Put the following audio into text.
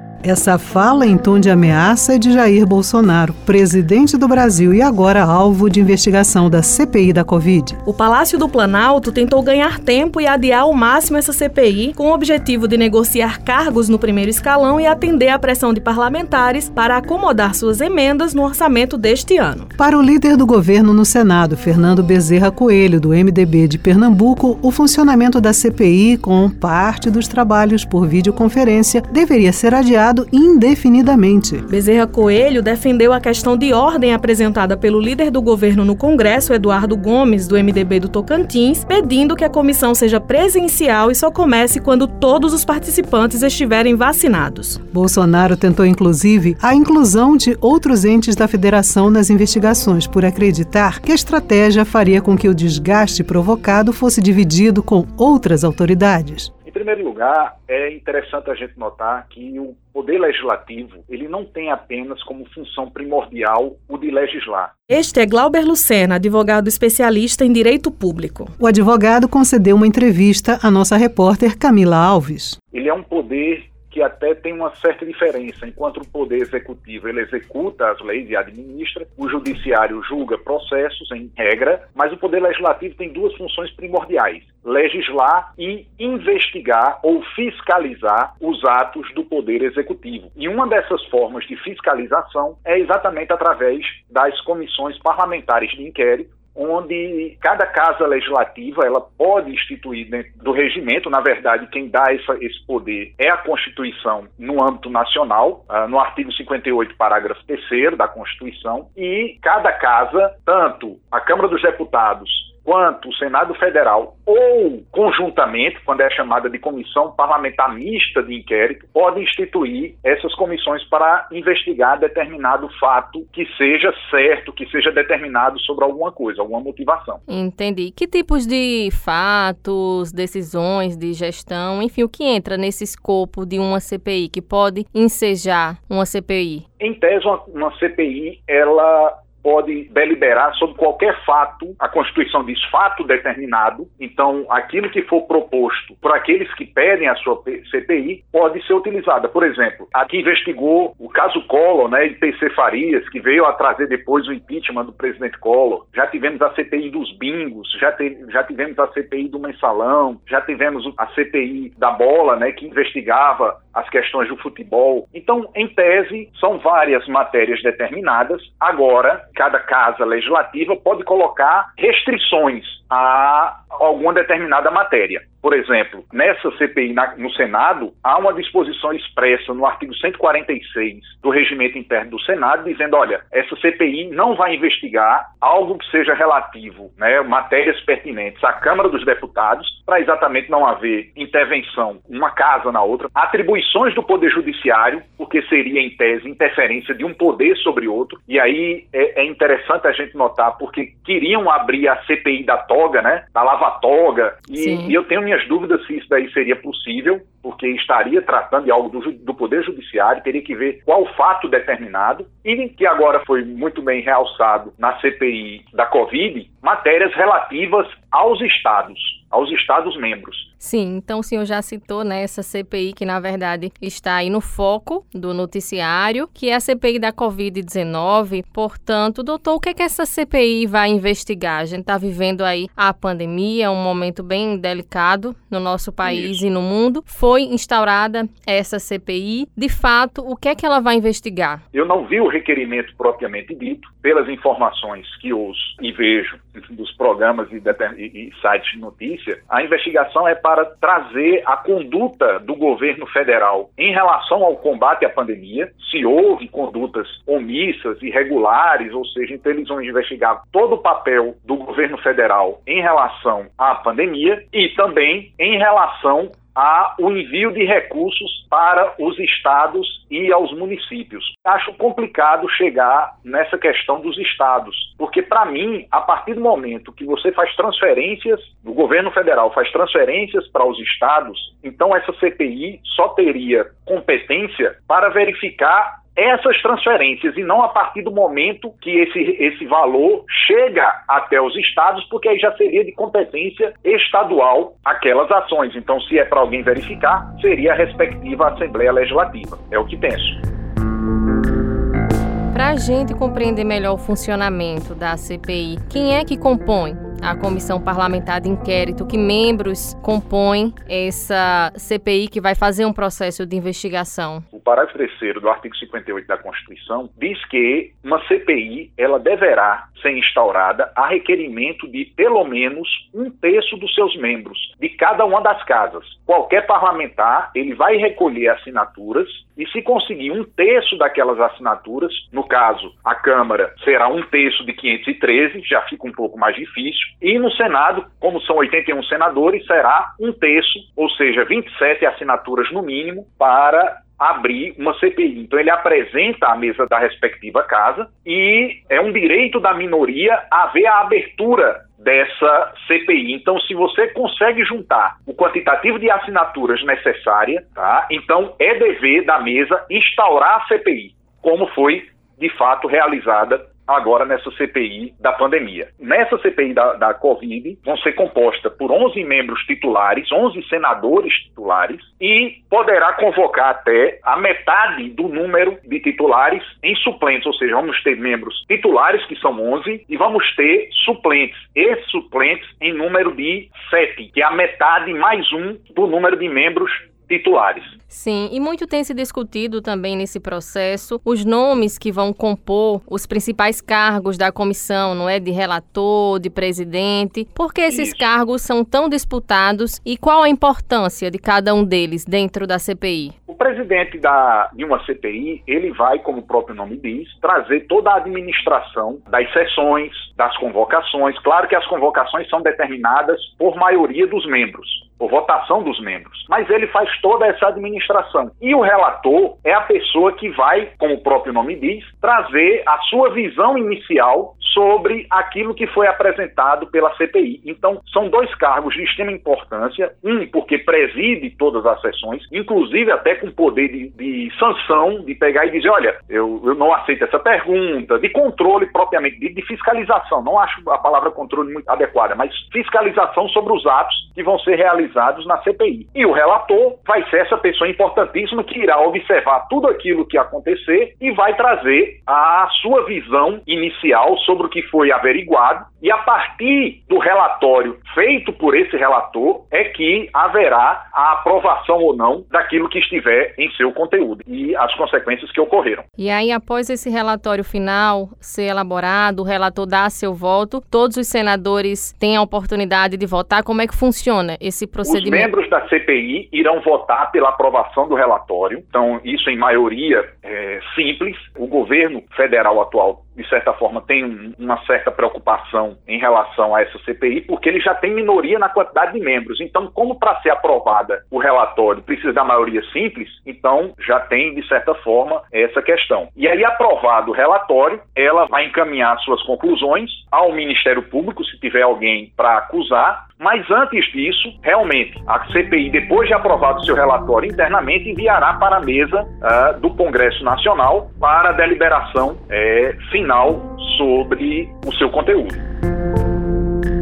Essa fala em tom de ameaça é de Jair Bolsonaro, presidente do Brasil e agora alvo de investigação da CPI da Covid. O Palácio do Planalto tentou ganhar tempo e adiar ao máximo essa CPI com o objetivo de negociar cargos no primeiro escalão e atender à pressão de parlamentares para acomodar suas emendas no orçamento deste ano. Para o líder do governo no Senado, Fernando Bezerra Coelho, do MDB de Pernambuco, o funcionamento da CPI com parte dos trabalhos por videoconferência deveria ser adiado indefinidamente. Bezerra Coelho defendeu a questão de ordem apresentada pelo líder do governo no Congresso, Eduardo Gomes, do MDB do Tocantins, pedindo que a comissão seja presencial e só comece quando todos os participantes estiverem vacinados. Bolsonaro tentou, inclusive, a inclusão de outros entes da federação nas investigações, por acreditar que a estratégia faria com que o desgaste provocado fosse dividido com outras autoridades. Em primeiro lugar, é interessante a gente notar que o poder legislativo ele não tem apenas como função primordial o de legislar. Este é Glauber Lucena, advogado especialista em direito público. O advogado concedeu uma entrevista à nossa repórter Camila Alves. Ele é um poder até tem uma certa diferença. Enquanto o poder executivo ele executa as leis e administra, o judiciário julga processos em regra, mas o poder legislativo tem duas funções primordiais: legislar e investigar ou fiscalizar os atos do poder executivo. E uma dessas formas de fiscalização é exatamente através das comissões parlamentares de inquérito onde cada casa legislativa ela pode instituir dentro do regimento, na verdade, quem dá essa, esse poder é a Constituição no âmbito nacional, uh, no artigo 58, parágrafo 3 da Constituição, e cada casa, tanto a Câmara dos Deputados quanto o Senado Federal, ou conjuntamente, quando é chamada de comissão parlamentar mista de inquérito, pode instituir essas comissões para investigar determinado fato que seja certo, que seja determinado sobre alguma coisa, alguma motivação. Entendi. Que tipos de fatos, decisões de gestão, enfim, o que entra nesse escopo de uma CPI, que pode ensejar uma CPI? Em tese, uma, uma CPI, ela pode deliberar sobre qualquer fato, a Constituição diz fato determinado, então aquilo que for proposto por aqueles que pedem a sua CPI pode ser utilizada. Por exemplo, a que investigou o caso Collor, né, e PC Farias, que veio a trazer depois o impeachment do presidente Collor. Já tivemos a CPI dos bingos, já, te, já tivemos a CPI do mensalão, já tivemos a CPI da bola, né, que investigava as questões do futebol. Então, em tese, são várias matérias determinadas. Agora, cada casa legislativa pode colocar restrições a alguma determinada matéria. Por exemplo, nessa CPI na, no Senado, há uma disposição expressa no artigo 146 do regimento interno do Senado, dizendo: olha, essa CPI não vai investigar algo que seja relativo, né, matérias pertinentes à Câmara dos Deputados, para exatamente não haver intervenção uma casa na outra, atribuições do Poder Judiciário, porque seria, em tese, interferência de um poder sobre outro. E aí é, é interessante a gente notar, porque queriam abrir a CPI da toga, né, da Lava a toga. E, e, eu tenho minhas dúvidas se isso daí seria possível, porque estaria tratando de algo do, do Poder Judiciário, teria que ver qual fato determinado, e que agora foi muito bem realçado na CPI da Covid, matérias relativas aos estados, aos estados membros. Sim, então o senhor já citou né, essa CPI que, na verdade, está aí no foco do noticiário, que é a CPI da Covid-19. Portanto, doutor, o que, é que essa CPI vai investigar? A gente está vivendo aí a pandemia, um momento bem delicado no nosso país Isso. e no mundo. Foi instaurada essa CPI. De fato, o que é que ela vai investigar? Eu não vi o requerimento propriamente dito, pelas informações que ouço e vejo dos programas e, e, sites de notícia. A investigação é para para trazer a conduta do governo federal em relação ao combate à pandemia, se houve condutas omissas, irregulares, ou seja, então eles vão investigar todo o papel do governo federal em relação à pandemia e também em relação a o envio de recursos para os estados e aos municípios. Acho complicado chegar nessa questão dos estados, porque para mim, a partir do momento que você faz transferências, o governo federal faz transferências para os estados, então essa CPI só teria competência para verificar essas transferências e não a partir do momento que esse, esse valor chega até os estados, porque aí já seria de competência estadual aquelas ações. Então, se é para alguém verificar, seria a respectiva Assembleia Legislativa. É o que penso. Para a gente compreender melhor o funcionamento da CPI, quem é que compõe a comissão parlamentar de inquérito, que membros compõem essa CPI que vai fazer um processo de investigação? O parágrafo 3 do artigo 58 da Constituição diz que uma CPI ela deverá ser instaurada a requerimento de pelo menos um terço dos seus membros, de cada uma das casas. Qualquer parlamentar ele vai recolher assinaturas e se conseguir um terço daquelas assinaturas, no caso a Câmara será um terço de 513, já fica um pouco mais difícil, e no Senado, como são 81 senadores, será um terço, ou seja, 27 assinaturas no mínimo, para abrir uma CPI. Então ele apresenta a mesa da respectiva casa e é um direito da minoria haver a abertura dessa CPI. Então, se você consegue juntar o quantitativo de assinaturas necessária, tá? Então é dever da mesa instaurar a CPI, como foi de fato realizada agora nessa CPI da pandemia. Nessa CPI da, da Covid, vão ser composta por 11 membros titulares, 11 senadores titulares, e poderá convocar até a metade do número de titulares em suplentes, ou seja, vamos ter membros titulares, que são 11, e vamos ter suplentes. Esses suplentes em número de 7, que é a metade mais um do número de membros titulares. Sim, e muito tem se discutido também nesse processo os nomes que vão compor os principais cargos da comissão, não é? De relator, de presidente. Por que esses Isso. cargos são tão disputados e qual a importância de cada um deles dentro da CPI? O presidente da, de uma CPI, ele vai, como o próprio nome diz, trazer toda a administração das sessões, das convocações. Claro que as convocações são determinadas por maioria dos membros por votação dos membros. Mas ele faz toda essa administração. E o relator é a pessoa que vai, como o próprio nome diz, trazer a sua visão inicial sobre aquilo que foi apresentado pela CPI. Então, são dois cargos de extrema importância. Um, porque preside todas as sessões, inclusive até com poder de, de sanção, de pegar e dizer: olha, eu, eu, não aceito essa pergunta, de controle propriamente, de, de fiscalização. Não acho a palavra controle muito adequada, mas fiscalização sobre os atos que vão ser realizados na CPI. E o relator vai ser essa pessoa importantíssima que irá observar tudo aquilo que acontecer e vai trazer a sua visão inicial sobre sobre o que foi averiguado e a partir do relatório feito por esse relator é que haverá a aprovação ou não daquilo que estiver em seu conteúdo e as consequências que ocorreram. E aí, após esse relatório final ser elaborado, o relator dá seu voto, todos os senadores têm a oportunidade de votar. Como é que funciona? esse procedimento? Os membros da CPI irão votar pela aprovação do relatório, então isso em maioria é simples. O governo federal atual de certa forma, tem uma certa preocupação em relação a essa CPI, porque ele já tem minoria na quantidade de membros. Então, como para ser aprovada o relatório precisa da maioria simples, então já tem, de certa forma, essa questão. E aí, aprovado o relatório, ela vai encaminhar suas conclusões ao Ministério Público, se tiver alguém para acusar, mas antes disso, realmente, a CPI, depois de aprovado seu relatório internamente, enviará para a mesa uh, do Congresso Nacional para a deliberação é, final sobre o seu conteúdo